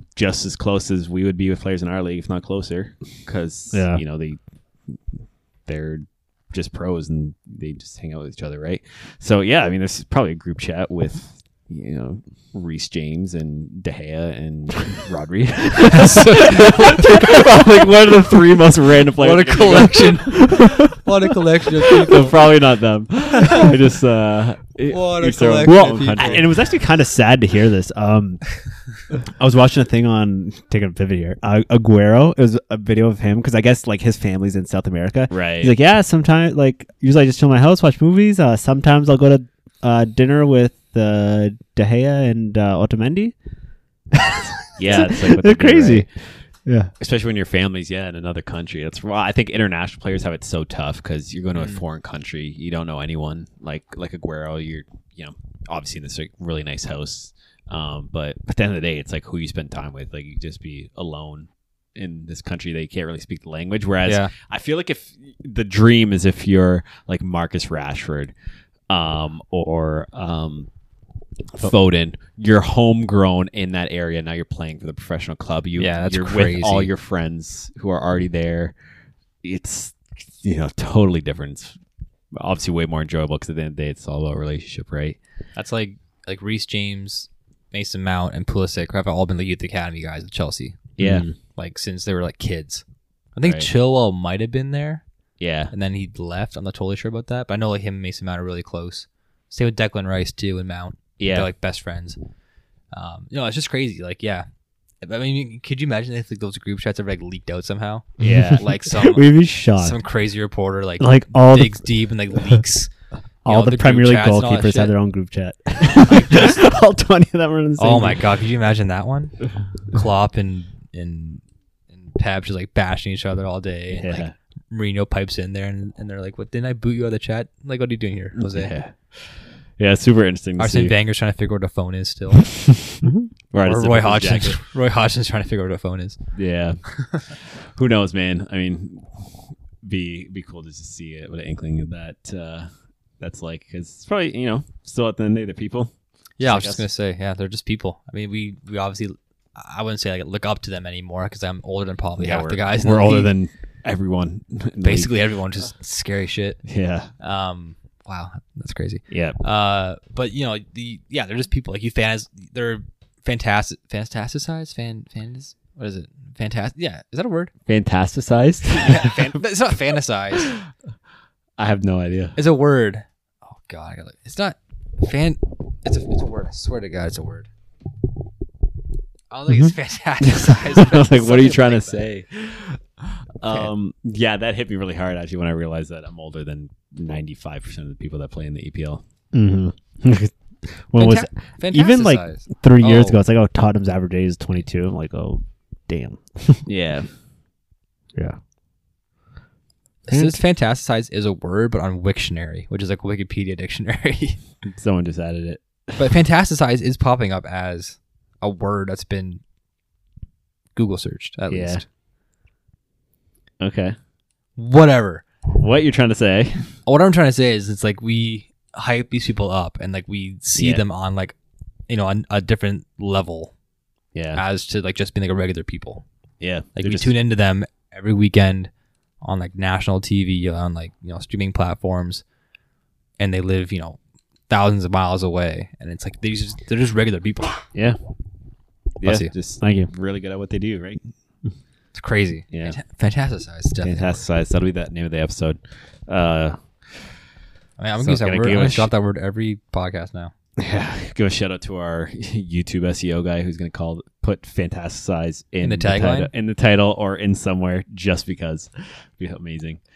just as close as we would be with players in our league, if not closer, because Yeah. you know they they're just pros and they just hang out with each other, right? So yeah, I mean, this is probably a group chat with you know Reese James and De Gea and Rodri. like one of the three most random players. What a collection! what a collection of people. So probably not them. I just uh, it- What a you throw- collection of people. and it was actually kind of sad to hear this. Um, I was watching a thing on taking a pivot here. Uh, Aguero it was a video of him because I guess like his family's in South America. Right. He's like, yeah, sometimes like usually I just chill in my house, watch movies. Uh, sometimes I'll go to uh, dinner with uh, De Gea and uh, Otamendi. yeah, it's like They're what they do, right? crazy. Yeah. especially when your family's yeah in another country. That's why I think international players have it so tough because you're going to a foreign country, you don't know anyone. Like like Aguero, you're you know obviously in this like really nice house, um, but at the end of the day, it's like who you spend time with. Like you just be alone in this country that you can't really speak the language. Whereas Yeah. I feel like if the dream is if you're like Marcus Rashford, um, or um. Oh. Foden, you're homegrown in that area. Now you're playing for the professional club. You, Yeah, that's you're crazy. with all your friends who are already there. It's you know totally different. It's obviously way more enjoyable because at the end of the day, it's all about relationship, right? That's like like Reese James, Mason Mount, and Pulisic have all been the youth academy guys at Chelsea. Yeah. like since they were like kids. I think Right. Chilwell might have been there, Yeah, and then he left. I'm not totally sure about that, but I know like him and Mason Mount are really close. Same with Declan Rice too, and Mount. yeah. They're like best friends. Um, you know, it's just crazy. Like, yeah. I mean, could you imagine if like, those group chats ever like leaked out somehow? Yeah. like some We'd be shocked. some crazy reporter like, like all the digs deep and like leaks. you all know, the, group Premier League chats and all that goalkeepers shit. have their own group chat. all twenty of them are in the same. Oh my god, could you imagine that one? Klopp and and and Pep just like bashing each other all day. And, Yeah. Like Mourinho pipes in there and, and they're like, "What didn't I boot you out of the chat? Like, what are you doing here, Jose?" yeah, yeah. it's Super interesting. To Arsene see. Wenger's trying to figure out what a phone is still. Or or it's Roy a- Hodgson. jacket. Roy Hodgson's trying to figure out what a phone is. Yeah, who knows, man? I mean, be be cool just to see it. What an inkling of that. Uh, that's like 'cause it's probably you know still at the end of the day, the people. Yeah, I was I just gonna say, yeah, they're just people. I mean, we we obviously, I wouldn't say like look up to them anymore because I'm older than probably half we're, the guys. in we're the older league. than everyone. in the league. basically everyone. Just scary shit. Yeah. Um, wow, that's crazy. Yeah. Uh, but you know the yeah, they're just people. Like you fans, they're fantastic, fantasticized, fan, fans. What is it? Fantastic. Yeah, is that a word? Fantasticized? Yeah, fan- it's not fantasized. I have no idea. It's a word. Oh god, I gotta, it's not fan. It's a it's a word. I swear to God, it's a word. I don't think it's fantasticized. Mm-hmm. I but was like, what are you something trying like to that. say? Um, yeah, that hit me really hard actually when I realized that I'm older than 95% of the people that play in the E EPL. Mm-hmm. when was Fanta- even like fantasticized. three years Oh. ago? It's like oh, Tottenham's average age is twenty two. I'm like oh, damn. Yeah. Yeah. It says fantasticized is a word, but on Wiktionary, which is like Wikipedia dictionary. Someone just added it. but fantasticized is popping up as a word that's been Google searched at Yeah. least. Okay. Whatever. What you're trying to say? What I'm trying to say is, it's like we hype these people up, and like we see Yeah. them on like, you know, on a different level Yeah. as to like just being like a regular people. Yeah. Like They're we just- tune into them every weekend on like national TV, on like you know streaming platforms, and they live you know thousands of miles away, and it's like they just they're just regular people. Yeah. Yeah. Bless you. Just Thank you. really good at what they do, right? It's crazy. Yeah. Fant- fantasticized stuff. Fantasticized. That'll be that name of the episode. Uh, I mean, I'm So gonna use that gonna word. I'm give gonna a sh- drop that word every podcast now. Yeah, give a shout out to our YouTube SEO guy who's going to call put fantasticize in, In the title, tagline? in the title or in somewhere just because. Be amazing.